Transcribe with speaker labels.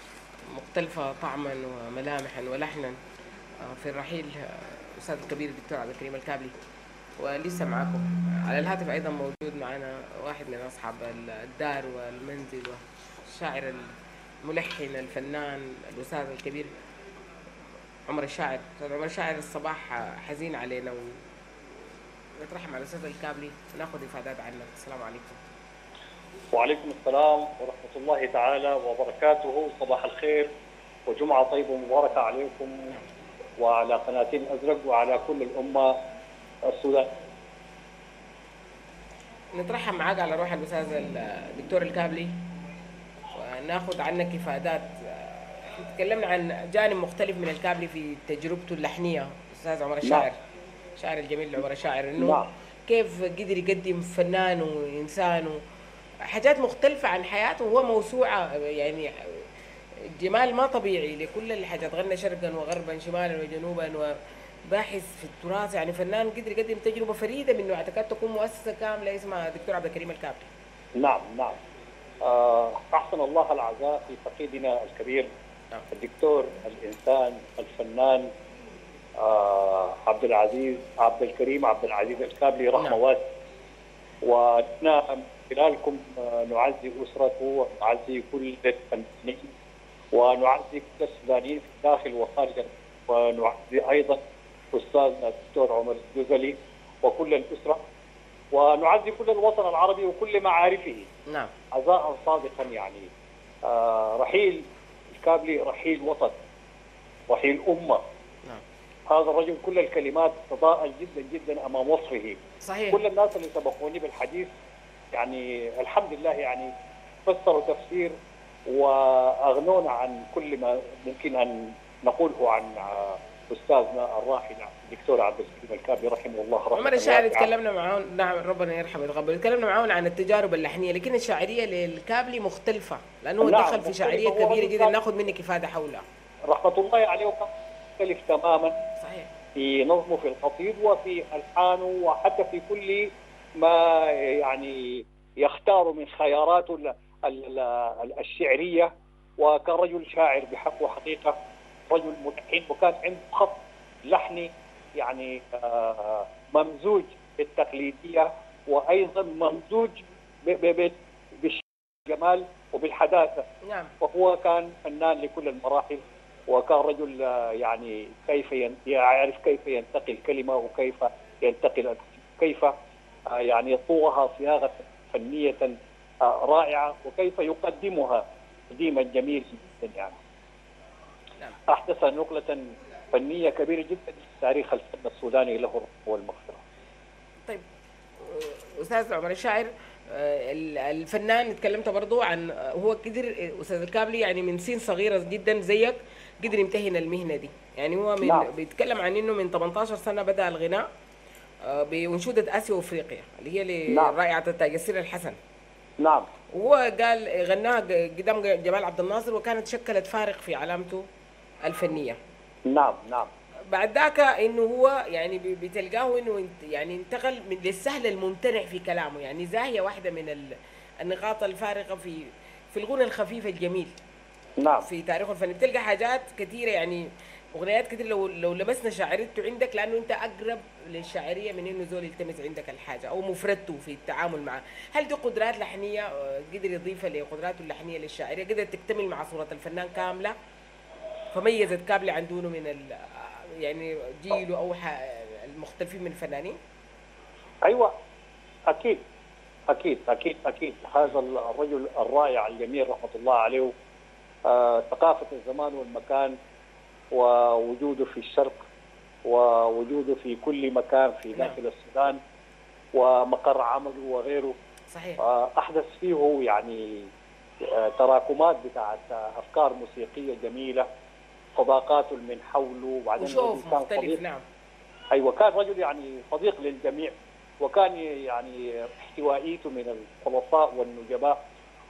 Speaker 1: مختلفة طعما وملامحا ولحنا. آه، في الرحيل آه، أستاذ الكبير الدكتور عبد الكريم الكابلي. ولسه معاكم. على الهاتف أيضا موجود معنا واحد من أصحاب الدار والمنزل والشاعر الملحن الفنان الأستاذ الكبير عمر الشاعر. أستاذ عمر الشاعر الصباح آه، حزين علينا ونترحم على الأستاذ الكابلي. وناخذ إفادات عنك. السلام عليكم.
Speaker 2: وعليكم السلام ورحمة الله تعالى وبركاته. صباح الخير وجمعة طيبة ومباركة عليكم وعلى قناة الأزرق وعلى كل الأمة السودان
Speaker 1: نترحم معاك على روح الأستاذ الدكتور الكابلي وناخذ عنك افادات إحنا تكلمنا عن جانب مختلف من الكابلي في تجربته اللحنية. أستاذ عمر الشاعر الشاعر الجميل عمر الشاعر إنه
Speaker 2: نعم.
Speaker 1: كيف قدر يقدم فنان وإنسان حاجات مختلفة عن حياته وهو موسوعة يعني جمال ما طبيعي لكل الحاجات غنى شرقا وغربا شمالا وجنوبا وباحث في التراث يعني فنان قدر يقدم تجربة فريدة من نوعها تكاد تكون مؤسسة كاملة اسمها دكتور عبد الكريم الكابلي
Speaker 2: نعم نعم آه، أحسن الله العزاء في فقيدنا الكبير
Speaker 1: نعم.
Speaker 2: الدكتور الإنسان الفنان آه، عبد العزيز عبد الكريم عبد العزيز الكابلي رحمة
Speaker 1: نعم.
Speaker 2: ونحن خلالكم آه، نعزي أسرته ونعزي كل الفنانين ونعزي كل السودانيين في الداخل وخارج ونعزي أيضا أستاذنا الدكتور عمر الجزلي وكل الأسرة ونعزي كل الوطن العربي وكل معارفه.
Speaker 1: نعم.
Speaker 2: عزاء صادقا يعني آه رحيل الكابلي رحيل وطن رحيل أمة.
Speaker 1: نعم.
Speaker 2: هذا الرجل كل الكلمات تضاءل جدا جدا أمام وصفه.
Speaker 1: صحيح.
Speaker 2: كل الناس اللي سبقوني بالحديث يعني الحمد لله يعني فسروا تفسير وأغنونا عن كل ما ممكن أن نقوله عن أستاذنا الراحل الدكتور عبد الكريم الكابلي رحمه الله رحمة
Speaker 1: عمر الشاعر. تكلمنا معاه نعم ربنا يرحمه ويتقبل تكلمنا معاه عن التجارب اللحنية لكن الشاعرية للكابلي مختلفة لأنه
Speaker 2: نعم،
Speaker 1: دخل في. شاعريه
Speaker 2: كبيرة
Speaker 1: جدا ناخذ منك إفادة حولها
Speaker 2: رحمة الله عليه مختلف تماما
Speaker 1: صحيح
Speaker 2: في نظمه في القصيد وفي ألحانه وحتى في كل ما يعني يختار من خياراته ال- ال- ال- الشعرية وكان رجل شاعر بحق وحقيقة رجل ملحن وكان عنده خط لحني يعني آه، ممزوج بالتقليدية وأيضا ممزوج بالجمال وبالحداثة.
Speaker 1: نعم.
Speaker 2: وهو كان فنان لكل المراحل وكان رجل آه، يعني كيف يعرف كيف ينتقي الكلمة وكيف ينتقي كيف يعني يصوغها صياغة فنية آه، رائعة وكيف يقدمها تقديما جميل جدا يعني.
Speaker 1: نعم.
Speaker 2: أحدث نقلة فنية كبيرة جدا في تاريخ الفن السوداني له والمغفرة.
Speaker 1: طيب آه، أستاذ عمر الشاعر آه، ال- الفنان تكلمت برضو عن آه، هو قدر آه، أستاذ الكابلي يعني من سن صغيره جدا زيك قدر يمتهن المهنة دي يعني هو من
Speaker 2: نعم.
Speaker 1: بيتكلم عن إنه من 18 سنة بدأ الغناء آه، بانشوده آسيا وأفريقيا اللي هي
Speaker 2: نعم.
Speaker 1: لرائعه التاج السير الحسن.
Speaker 2: نعم.
Speaker 1: وهو قال غناها قدام جمال عبد الناصر وكانت شكلت فارق في علامته الفنية.
Speaker 2: نعم نعم.
Speaker 1: بعد ذاك إنه هو يعني بتلقاه إنه يعني انتقل من للسهل الممتنع في كلامه يعني زاهية واحدة من ال- النقاط الفارقة في في الغنى الخفيف الجميل.
Speaker 2: نعم.
Speaker 1: في تاريخه. الفني بتلقى حاجات كثيرة يعني أغنيات كثير لو لو لمسنا شاعريته عندك لأنه أنت أقرب للشاعرية من إنه زول يلتمس عندك الحاجة أو مفردته في التعامل معه، هل دي قدرات لحنية؟ آه، قدر يضيفها لقدراته اللحنية للشاعرية؟ قدرت تكتمل مع صورة الفنان كاملة؟ فميزت كابلي عن دونه من ال يعني جيله أو المختلفين من الفنانين؟
Speaker 2: أيوه أكيد أكيد أكيد أكيد. هذا الرجل الرائع الجميل رحمة الله عليه آه، ثقافة الزمان والمكان. ووجوده في الشرق ووجوده في كل مكان في
Speaker 1: نعم.
Speaker 2: داخل السودان ومقر عمله وغيره.
Speaker 1: صحيح.
Speaker 2: احدث فيه يعني آه، تراكمات بتاعت أفكار موسيقية جميلة صداقات من حوله وبعدين
Speaker 1: وشوف مختلف
Speaker 2: صديق.
Speaker 1: نعم.
Speaker 2: أيوه كان رجل يعني صديق للجميع وكان يعني احتوائيته من الخلطاء والنجباء